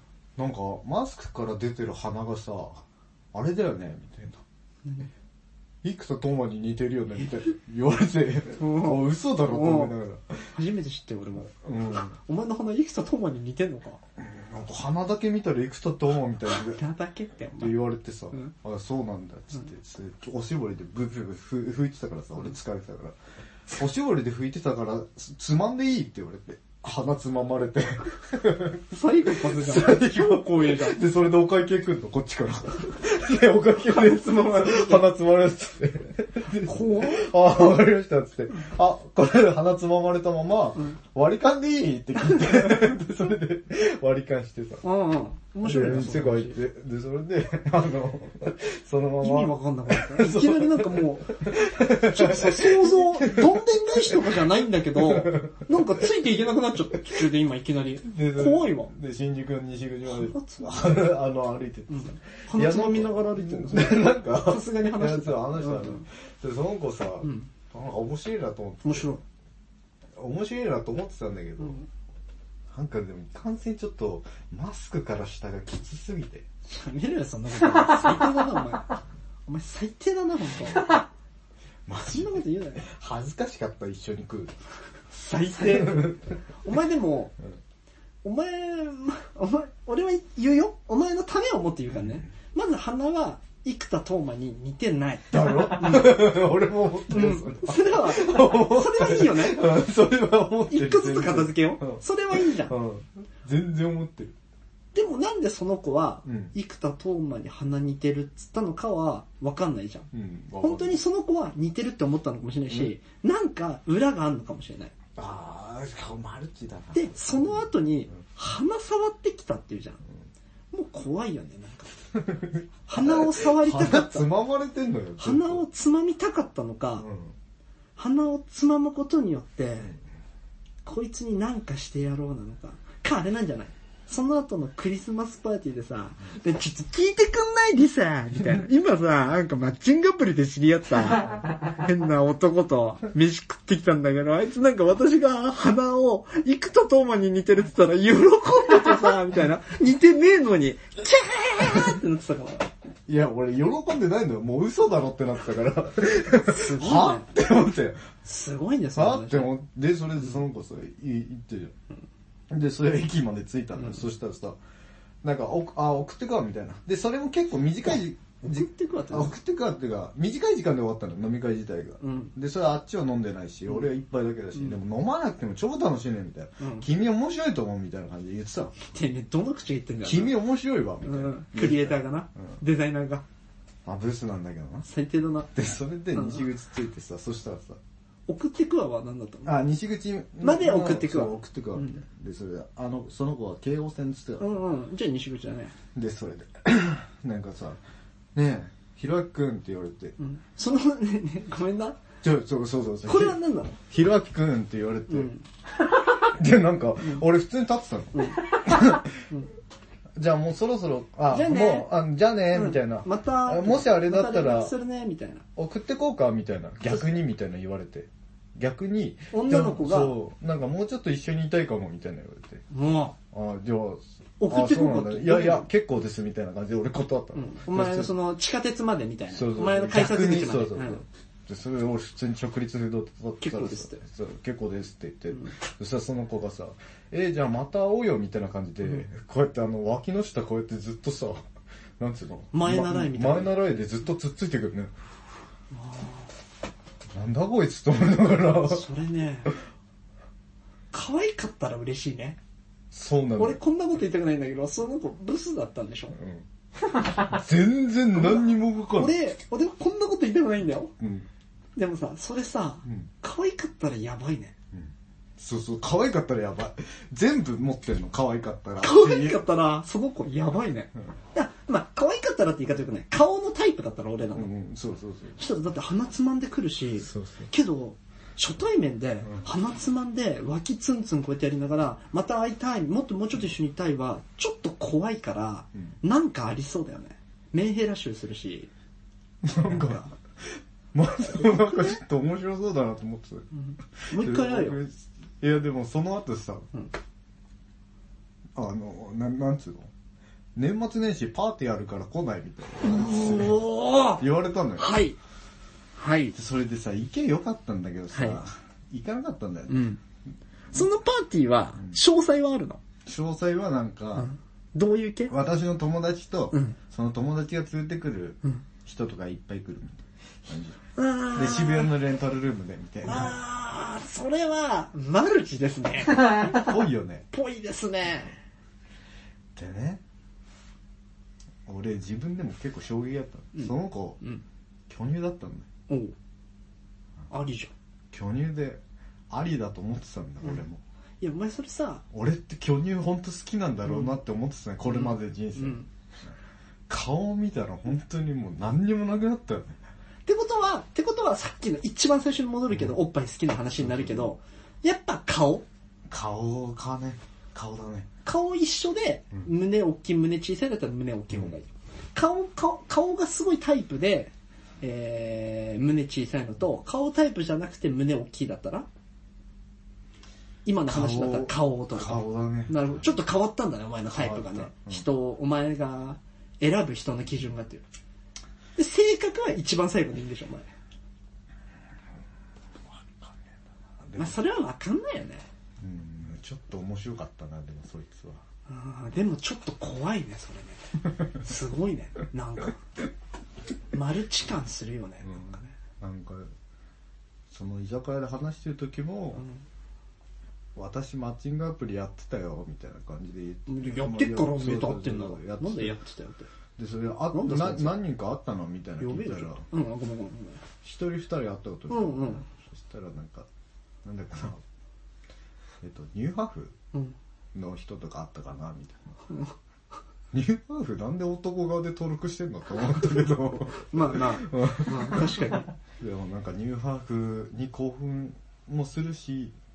なんかマスクから出てる鼻がさあれだよねみたいな生田斗真に似てるよねみたいな言われて うんあ嘘だろと思いながら初めて知ったよ、俺も。うんお前の鼻、生田斗真に似てんのかなんか鼻だけ見たら生田斗真みたいな鼻だけって、っおて前。言われてさ、んあ、そうなんだっつって、つっておしぼりでブーブーブーふ拭いてたからさ、俺疲れてたから、おしぼりで拭いてたから、つつまんでいいって言われて、鼻つままれて、最後パスじゃん。超光栄じゃん。 で、それでお会計来んの、こっちから。で、お会計でつままれ、鼻つまれっつって。で怖っあ、わかりましたっつって、あ、これ鼻つままれたまま、割り勘でいいって聞いて、で それで割り勘してさ。うんうん。面白いでな。そ店の話が行って、で、それで、 あの、そのまま。意味わかんなかった。いきなりなんかもう、ちょっとさ、想像、どんでん返しとかじゃないんだけど、なんかついていけなくなっちゃった途中で今いきなりで。怖いわ。で、新宿の西口ま鼻つ で、あの、歩いててさ。鼻つまみながら歩いてるんですよるなんか、さすがに話してたいやそう話してたうんので、その子さ、なんか面白いなと思って。面白い。面白いなと思ってたんだけど、なんかでも、感染ちょっと、マスクから下がきつすぎて。やめろよ、そんなこと。最低だな、お前。お前最低だな、ほんと。マそんなこと言うなよ。恥ずかしかった、一緒に食う。最低。お前でも、お前、お前、俺は言うよ。お前のためを思って言うからね。まず鼻は、生田斗真に似てない。 だろ 俺も思ってうる、それん。それは、それはいいよね。 うん それは思ってる。一個ずつ片付けようんう。それはいいじゃん。うん。全然思ってる。でもなんでその子はうん、生田斗真に鼻似てるっつったのかは、わかんないじゃん。うん。わかる本当にその子は似てるって思ったのかもしれないし、なんか裏があるのかもしれない。あー、しかもマルチだな。で、その後にうん、鼻触ってきたっていうじゃん。もう怖いよね、なんか。鼻を触りたか鼻ったつ。ままれてんのよ。ちょっと鼻を、つまみたかったのか、う鼻をつまむことによって、こいつになんかしてやろうなのか。か、あれなんじゃないその後のクリスマスパーティーでさ、でちょっと聞いてくんないでさ、みたいな。今さ、なんかマッチングアプリで知り合 った、変な男と飯食ってきたんだけど、あいつなんか私が鼻を、幾とトーマに似てるって言ったら、喜んでて さ、みたいな。似てねえのに、キャーってなってたから。ん。いや、俺喜んでないのよ。もう嘘だろってなってたから。すごいねはって思って。すごいんですさあって思って、で、それでその子さ、い行ってるよ。で、それ駅まで着いたんだよ。そしたらさ、なんか、おあ、送ってくわ、みたいな。で、それも結構短いじ、送ってくわってあ送ってくわっていうか、短い時間で終わったの、飲み会自体が。うんで、それあっちは飲んでないし、俺は一杯だけだし、でも飲まなくても超楽しいね、みたいな。うん君面白いと思う、みたいな感じで言ってたの。てめえ、どの口が言ってんだよ。君面白いわ、みたういな。ん、クリエイターがな、デザイナーが、あ、ブスなんだけどな。最低だな。で、それで西口ついてさ、そしたらさ、送ってくわは何だったのあ、西口のまで送ってくわそう送ってくわ、みたいな。で、それで、あの、その子は京王線っつってたうのんうん。じゃあ西口だね。で、それで。 なんかさ、ねえ、ひろあきくんって言われてう、ん。その、ね、ね、ごめんな。ちょ、ちょ、そうそうそう。これは何なのひろあきくんって言われて、うん。で、なんか、俺普通に立ってたの。 じゃあもうそろそろ、あ、じゃあねもう、あじゃあね、みたいな。また、あもしあれだったま連ら絡、するね、みたいな。送ってこうかみたいな逆にみたいな言われて逆に女の子がそうなんかもうちょっと一緒にいたいかもみたいな言われてもああじゃあ送ってこうかあそうなんだといやいや結構ですみたいな感じで俺断ったう。うの、ん。お前のその、地下鉄までみたいな。そうそうお前の改札口まで。逆にそうそうそう、んでそれで俺普通に直立不動って立って結たらさ構でそう結構ですって言って、そしたらその子がさ「えー、じゃあまた会おうよ」みたいな感じで、こうやってあの脇の下こうやってずっとさなんつうの前習いみたいなま前習いでずっとつっついてくるねなんだこいつと思いなが らそれね、可愛かったら嬉しいね。そうなんだ俺こんなこと言いたくないんだけど、その子ブスだったんでしょ。うん、全然何にも動かない、俺、俺こんなこと言いたくないんだよ。うんでもさ、それさうん、可愛かったらやばいね。そうそう可愛かったらやばい全部持ってんの可愛かったら可愛かったら、その子やばいね。だまあ、可愛かったらって言い方よくない。顔のタイプだったら俺なうの。んうんそうそうそうそしたらだって鼻つまんでくるしそうそう、けど、初対面で鼻つまんで脇ツンツンこうやってやりながら、また会いたい、もっともうちょっと一緒にいたいは、ちょっと怖いから、なんかありそうだよね。メンヘラ臭するし、なんか、まずなんかちょっと面白そうだなと思ってた。もう一回会えよ。いや、でもその後さ、うんあの、なん、なんつうの年末年始パーティーあるから来ないみたいなおー言われたのよ。はい。はいで。それでさ、行けよかったんだけどさ、は行かなかったんだようね。ん。そのパーティーは、詳細はあるの詳細はなんか、どういう系私の友達と、うんその友達が連れてくるうん人とかいっぱい来るみたいなあ感じ。で、渋谷のレンタルルームでみたいな。あー、それは、マルチですね。ぽいよね。ぽいですね。でね俺自分でも結構衝撃だったの、その子、ん巨乳だったんだよおう。ありじゃん。巨乳でありだと思ってたんだ、俺もいや、お前それさ、俺って巨乳ほんと好きなんだろうなって思ってたね、これまで人生、うん。顔を見たら本当にもう何にもなくなったよねってことは、ってことはさっきの一番最初に戻るけど、おっぱい好きな話になるけど、やっぱ顔顔かね顔だね顔一緒で、胸大きい、胸小さいだったら胸大きい方がいい。顔、顔、顔がすごいタイプで、えー、胸小さいのと、顔タイプじゃなくて胸大きいだったら今の話だったら顔とか。顔だねなるほど。ちょっと変わったんだね、お前のタイプがね変わっ。たうん人を、お前が選ぶ人の基準がっていう。で、性格は一番最後でいいんでしょ、お前。まあ、それはわかんないよね。うんちょっと面白かったな、でもそいつは。あーでもちょっと怖いね、それね。すごいね、なんか。マルチ感するよね、なんかね。なんか、その居酒屋で話してる時も、私マッチングアプリやってたよ、みたいな感じで言やってっから目立ってんだそうそうそうやろ。ってなんでやってたよって。で、それ、あなんだそいなつ何人かあったのみたいな呼聞べいよたら、。うん、ごめんごめんごめん。一人二人会ったことにうんうんそしたらなんか、なんだかな、えっと、ニューハーフうん。の人とかあったかな、みたい な。ニューハーフなんで男側で登録してんのと思ったけど。まあまあ、 まあ確かに。でもなんかニューハーフに興奮もするし、